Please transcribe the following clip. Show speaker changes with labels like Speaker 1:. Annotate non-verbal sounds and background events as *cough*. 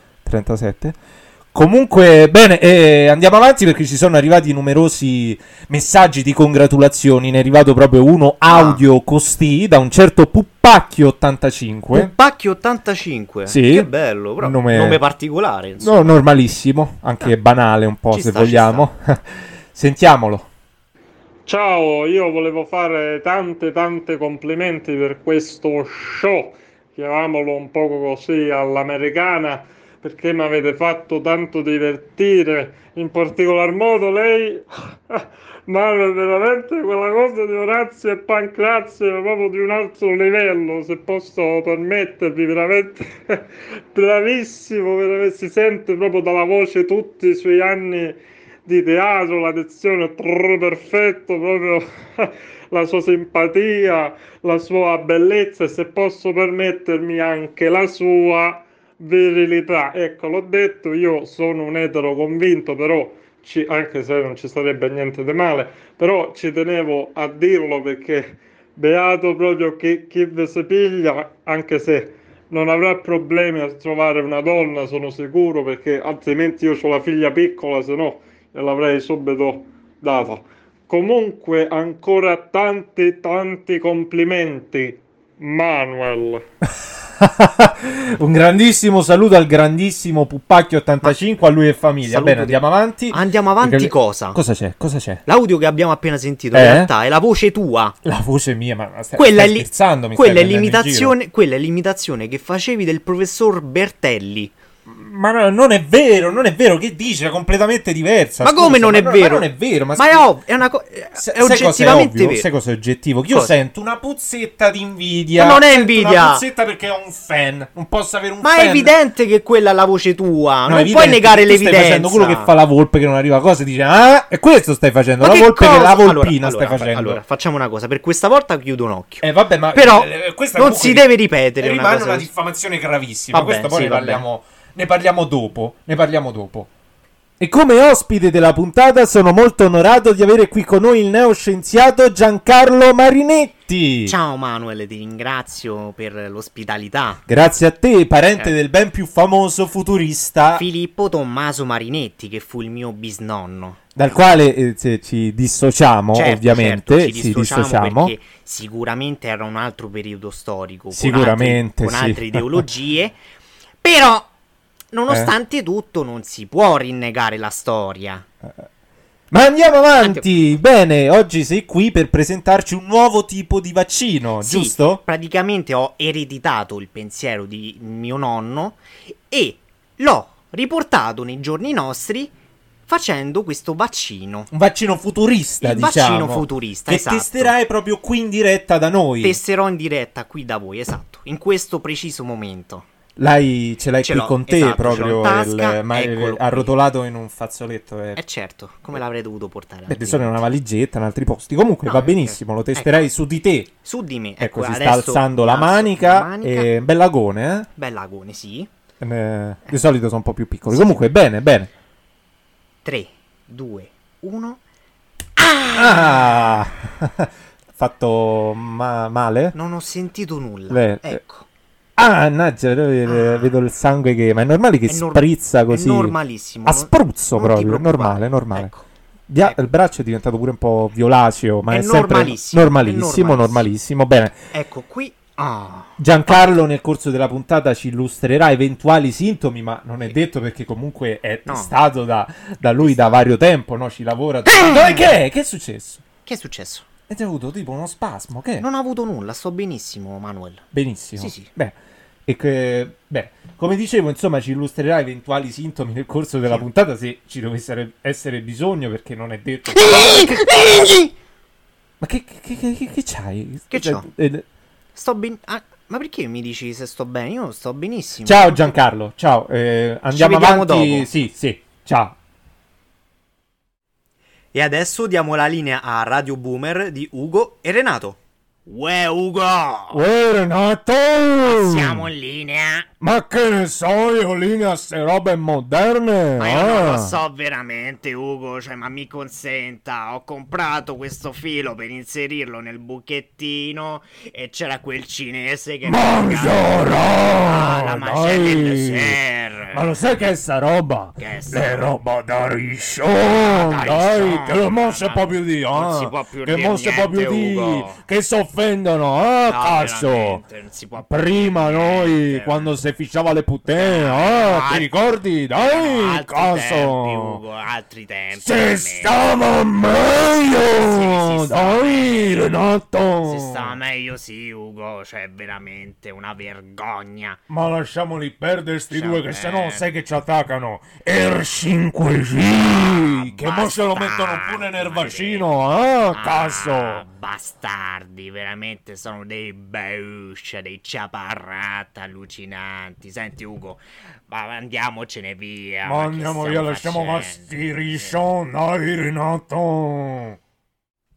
Speaker 1: 37. Comunque, bene, eh, andiamo avanti perché ci sono arrivati numerosi messaggi di congratulazioni. Ne è arrivato proprio uno
Speaker 2: Ah.
Speaker 1: audio costì da un certo Puppacchio 85.
Speaker 2: Pacchi 85.
Speaker 1: Sì.
Speaker 2: Che bello, però. Nome,
Speaker 1: Nome-
Speaker 2: particolare. insomma.
Speaker 1: No, normalissimo, anche banale un po'
Speaker 2: Ah, Ci
Speaker 1: se
Speaker 2: sta, ci
Speaker 1: vogliamo. *laughs* Sentiamolo. *laughs*
Speaker 3: Ciao, io volevo fare tante tante complimenti per questo show, chiamiamolo un poco così all'americana, perché mi avete fatto tanto divertire, in particolar modo lei, *laughs* ma veramente quella cosa di Orazio e Pancrazio è proprio di un altro livello, se posso permettervi, veramente *laughs* bravissimo, veramente si sente proprio dalla voce tutti i suoi anni di teatro, la dizione trrr, perfetto, proprio *laughs* la sua simpatia, la sua bellezza e se posso permettermi anche la sua virilità. Ecco, l'ho detto, io sono un etero convinto, però ci- anche se non ci sarebbe niente di male, però ci tenevo a dirlo perché beato proprio chi, chi vi si piglia, anche se non avrà problemi a trovare una donna, sono sicuro, perché altrimenti io ho la figlia piccola, se no l'avrei subito data. Comunque, ancora tanti, tanti complimenti, Manuel.
Speaker 1: un grandissimo saluto al grandissimo Puppacchio 85, a lui e famiglia.
Speaker 2: Saluto
Speaker 1: Bene,
Speaker 2: di-
Speaker 1: andiamo avanti.
Speaker 2: Andiamo avanti
Speaker 1: Perché-
Speaker 2: cosa?
Speaker 1: Cosa c'è? Cosa c'è?
Speaker 2: L'audio che abbiamo appena sentito
Speaker 1: Eh?
Speaker 2: in realtà è la voce tua.
Speaker 1: La voce mia, ma ma stai,
Speaker 2: Quella,
Speaker 1: stai
Speaker 2: è, li-
Speaker 1: scherzando? Mi
Speaker 2: quella è
Speaker 1: stai prendendo in
Speaker 2: l'imitazione, quella è l'imitazione che facevi del professor Bertelli.
Speaker 1: giro? Ma no, non è vero, non è vero. Che dici? È completamente diversa.
Speaker 2: Ma
Speaker 1: scusa,
Speaker 2: come non è
Speaker 1: no,
Speaker 2: vero?
Speaker 1: Ma non è vero. Ma,
Speaker 2: Ma è,
Speaker 1: scusa.
Speaker 2: ov- è una cosa.
Speaker 1: Sa-
Speaker 2: È
Speaker 1: sai cosa
Speaker 2: oggettivamente
Speaker 1: ovvio?
Speaker 2: vero.
Speaker 1: Sai cosa è oggettivo? Che io
Speaker 2: Cosa?
Speaker 1: sento una puzzetta di invidia.
Speaker 2: Ma non è
Speaker 1: Sento
Speaker 2: invidia!
Speaker 1: Una puzzetta perché ho un fan. Non posso avere un
Speaker 2: Ma
Speaker 1: fan.
Speaker 2: è evidente che quella è la voce tua.
Speaker 1: No,
Speaker 2: non
Speaker 1: è
Speaker 2: puoi
Speaker 1: evidente,
Speaker 2: negare
Speaker 1: tu
Speaker 2: l'evidenza.
Speaker 1: Stai facendo quello che fa la volpe che non arriva a cosa e dice "Ah, e questo stai facendo, la
Speaker 2: che
Speaker 1: volpe che
Speaker 2: cosa-
Speaker 1: la
Speaker 2: Allora,
Speaker 1: volpina
Speaker 2: allora,
Speaker 1: stai facendo".
Speaker 2: Allora, facciamo una cosa. Per questa volta chiudo un occhio.
Speaker 1: Eh, vabbè, ma
Speaker 2: Però
Speaker 1: eh, questa
Speaker 2: non
Speaker 1: comunque
Speaker 2: si deve ripetere una
Speaker 1: Rimane
Speaker 2: cosa
Speaker 1: una
Speaker 2: così.
Speaker 1: diffamazione gravissima.
Speaker 2: Vabbè,
Speaker 1: Questo poi
Speaker 2: sì,
Speaker 1: ne,
Speaker 2: vabbè.
Speaker 1: parliamo, ne parliamo dopo, ne parliamo dopo. E come ospite della puntata sono molto onorato di avere qui con noi il neoscienziato Giancarlo Marinetti.
Speaker 2: Ciao Manuel, ti ringrazio per l'ospitalità.
Speaker 1: Grazie a te, parente
Speaker 2: Eh.
Speaker 1: del ben più famoso futurista,
Speaker 2: Filippo Tommaso Marinetti, che fu il mio bisnonno.
Speaker 1: dal quale eh, se ci dissociamo,
Speaker 2: Certo,
Speaker 1: ovviamente,
Speaker 2: certo, ci dissociamo,
Speaker 1: dissociamo.
Speaker 2: perché sicuramente era un altro periodo storico con altri-
Speaker 1: Sicuramente,
Speaker 2: con
Speaker 1: sì. *laughs*
Speaker 2: altre ideologie
Speaker 1: Eh?
Speaker 2: però nonostante tutto non si può rinnegare la storia
Speaker 1: Ma andiamo avanti. Bene, oggi sei qui per presentarci un nuovo tipo di vaccino,
Speaker 2: Sì,
Speaker 1: giusto?
Speaker 2: Praticamente ho ereditato il pensiero di mio nonno e l'ho riportato nei giorni nostri facendo questo vaccino.
Speaker 1: Un vaccino futurista,
Speaker 2: Il
Speaker 1: diciamo.
Speaker 2: vaccino futurista,
Speaker 1: Che
Speaker 2: esatto.
Speaker 1: testerai proprio qui in diretta da noi.
Speaker 2: Testerò in diretta qui da voi, esatto, in questo preciso momento.
Speaker 1: L'hai, ce l'hai
Speaker 2: Ce
Speaker 1: qui
Speaker 2: l'ho,
Speaker 1: con te
Speaker 2: esatto, ce l'ho
Speaker 1: proprio,
Speaker 2: in tasca,
Speaker 1: il- ma-
Speaker 2: eccolo qui.
Speaker 1: arrotolato in un fazzoletto. eh.
Speaker 2: E certo, come l'avrei dovuto portare?
Speaker 1: Beh,
Speaker 2: al
Speaker 1: di solito in
Speaker 2: limite?
Speaker 1: una valigetta, in altri posti. Comunque
Speaker 2: No,
Speaker 1: va
Speaker 2: ok.
Speaker 1: benissimo, lo testerai
Speaker 2: Ecco.
Speaker 1: su di te.
Speaker 2: Su di me,
Speaker 1: Ecco,
Speaker 2: ecco,
Speaker 1: si sta
Speaker 2: adesso
Speaker 1: alzando la
Speaker 2: alzo
Speaker 1: manica,
Speaker 2: la manica.
Speaker 1: e bell'agone,
Speaker 2: Bell'agone, sì.
Speaker 1: eh? Eh, Di solito sono un po' più piccoli. Comunque, bene, bene.
Speaker 2: 3, 2, 1.
Speaker 1: Ah! *laughs* Fatto ma- male?
Speaker 2: Non ho sentito nulla.
Speaker 1: Beh,
Speaker 2: ecco.
Speaker 1: Ah, annaggia, vedo,
Speaker 2: Ah.
Speaker 1: vedo il sangue che... Ma è normale eh, che
Speaker 2: È nor-
Speaker 1: sprizza così?
Speaker 2: È normalissimo.
Speaker 1: A
Speaker 2: non-
Speaker 1: spruzzo
Speaker 2: non ti
Speaker 1: proprio,
Speaker 2: preoccupare.
Speaker 1: normale, normale.
Speaker 2: Ecco.
Speaker 1: Dia-
Speaker 2: Ecco.
Speaker 1: Il braccio è diventato pure un po' violaceo, ma è,
Speaker 2: È
Speaker 1: sempre
Speaker 2: normalissimo, è normalissimo.
Speaker 1: normalissimo, normalissimo. Bene,
Speaker 2: Ecco qui. Ah.
Speaker 1: Giancarlo nel corso della puntata ci illustrerà eventuali sintomi, ma non è detto perché comunque è
Speaker 2: No.
Speaker 1: stato da, da lui da vario tempo, no? Ci lavora... Dai, che è? Che è successo?
Speaker 2: Che è successo?
Speaker 1: E ti Eh! è avuto tipo uno spasmo, che è?
Speaker 2: Non ho avuto nulla, sto benissimo, Manuel.
Speaker 1: Benissimo.
Speaker 2: Sì, sì.
Speaker 1: Beh, e che- beh, come dicevo, insomma, ci illustrerà eventuali sintomi nel corso della
Speaker 2: Sì.
Speaker 1: puntata se ci dovesse essere bisogno, perché non è detto. Ma che, che, che, che, che c'hai?
Speaker 2: Che c'ho?
Speaker 1: Eh, eh,
Speaker 2: Sto ben... ah, ma perché mi dici se sto bene? Io sto benissimo.
Speaker 1: ciao Giancarlo, ciao. eh, andiamo
Speaker 2: vediamo
Speaker 1: avanti.
Speaker 2: dopo.
Speaker 1: Sì, sì. Ciao.
Speaker 2: E adesso diamo la linea a Radio Boomer di Ugo e Renato. Uè, Ugo!
Speaker 1: Renato! Mm.
Speaker 2: Siamo in linea.
Speaker 1: Ma che ne so io lì a ste robe moderne? eh?
Speaker 2: Ma io
Speaker 1: Ah.
Speaker 2: non lo so veramente, Ugo, cioè, ma mi consenta, ho comprato questo filo per inserirlo nel buchettino e c'era quel cinese che... Ah, la mancetta del dessert!
Speaker 1: Ma lo sai che è sta roba?
Speaker 2: Che è sta
Speaker 1: Le
Speaker 2: roba? Ah,
Speaker 1: roba da rishon,
Speaker 2: da
Speaker 1: dai,
Speaker 2: rishon,
Speaker 1: che mo si
Speaker 2: ma-
Speaker 1: può più di,
Speaker 2: non
Speaker 1: ah,
Speaker 2: si può più
Speaker 1: che
Speaker 2: dire
Speaker 1: mo si può
Speaker 2: niente,
Speaker 1: più di,
Speaker 2: Ugo.
Speaker 1: che si offendono, ah,
Speaker 2: No,
Speaker 1: cazzo.
Speaker 2: veramente, non si può più
Speaker 1: Prima
Speaker 2: dire
Speaker 1: noi,
Speaker 2: niente.
Speaker 1: quando si ficciava le puttane,
Speaker 2: Erano
Speaker 1: ah, ti
Speaker 2: altri-
Speaker 1: ricordi?
Speaker 2: erano
Speaker 1: Dai,
Speaker 2: altri tempi,
Speaker 1: cazzo.
Speaker 2: Ugo, altri tempi.
Speaker 1: Si
Speaker 2: veramente.
Speaker 1: stava
Speaker 2: Sì,
Speaker 1: meglio,
Speaker 2: si stava
Speaker 1: dai,
Speaker 2: meglio.
Speaker 1: Renato.
Speaker 2: Si stava meglio, sì, Ugo, cioè, veramente una vergogna.
Speaker 1: Ma lasciamoli perdere sti
Speaker 2: Ciao,
Speaker 1: due che
Speaker 2: eh.
Speaker 1: sennò sai che ci attaccano. Er
Speaker 2: Ah,
Speaker 1: 5G! Che mo se lo
Speaker 2: Bastardi,
Speaker 1: mettono pure nel vaccino, ah, cazzo!
Speaker 2: Bastardi, veramente sono dei beuscia, dei ciaparrata allucinanti. Senti, Ugo, ma andiamocene via.
Speaker 1: Ma
Speaker 2: che
Speaker 1: andiamo
Speaker 2: stiamo
Speaker 1: via, lasciamo
Speaker 2: facendo?
Speaker 1: questi rishon, dai Renato!